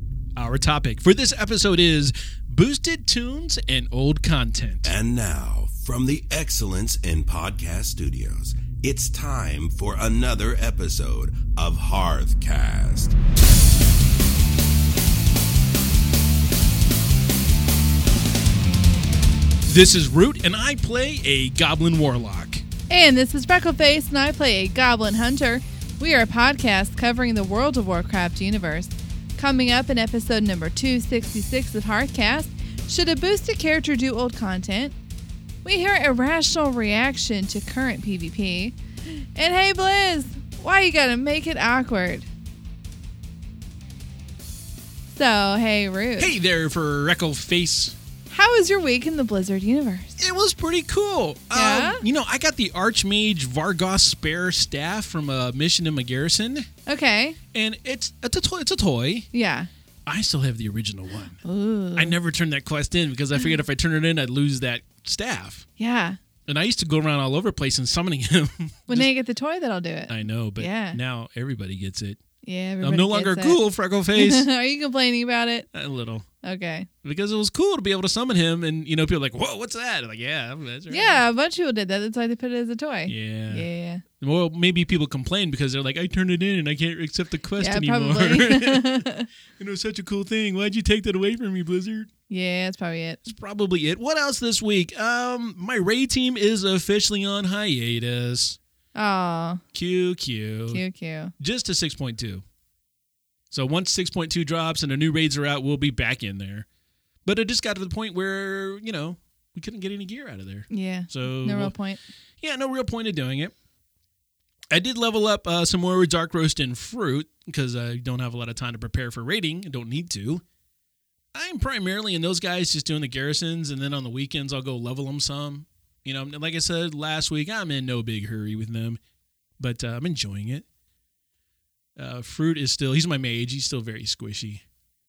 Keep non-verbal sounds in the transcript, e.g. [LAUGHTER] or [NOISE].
Our topic for this episode is boosted tunes and old content. And now, from the Excellence in Podcast Studios, it's time for another episode of Hearthcast. This is Root, and I play a Goblin Warlock. And this is Freckleface, and I play a Goblin Hunter. We are a podcast covering the World of Warcraft universe. Coming up in episode number 266 of Hearthcast, should a boosted character do old content? We hear irrational reaction to current PvP. And hey, Blizz, why you gotta make it awkward? So, hey, Root, Hey there, for Freckle Face. how was your week in the Blizzard universe? It was pretty cool. Yeah? Um, you know, I got the Archmage Vargoss Spare Staff from a mission in my garrison, Okay, and it's it's a toy. It's a toy. yeah. I still have the original one. Ooh, I never turned that quest in because I Mm-hmm. figured if I turned it in, I'd lose that staff. yeah. And I used to go around all over the place and summoning him. [LAUGHS] When they get the toy, that'll do it. I know, but Yeah. now everybody gets it. Yeah, I'm everybody no longer gets it. cool, freckle face. [LAUGHS] Are you complaining about it? a little. Okay. Because it was cool to be able to summon him, and you know, people are like, "Whoa, what's that?" I'm like, yeah, that's right. Yeah, a bunch of people did that. That's why they put it as a toy. yeah, Yeah. Well, maybe people complain because they're like, "I turned it in, and I can't accept the quest Yeah, anymore." [LAUGHS] and probably. [LAUGHS] it was such a cool thing. Why'd you take that away from me, Blizzard? yeah, that's probably it. That's probably it. What else this week? Um, my raid team is officially on hiatus. Oh, QQ. cute, cute. just to 6.2. So once 6.2 drops and the new raids are out, we'll be back in there. But it just got to the point where, you know, we couldn't get any gear out of there. Yeah. So, No real point. yeah, no real point of doing it. I did level up uh, some more dark roast and fruit because I don't have a lot of time to prepare for raiding. I don't need to. I'm primarily in those guys just doing the garrisons, and then on the weekends I'll go level them some. You know, like I said last week, I'm in no big hurry with them, but uh, I'm enjoying it. Uh, fruit is still he's my mage. He's still very squishy,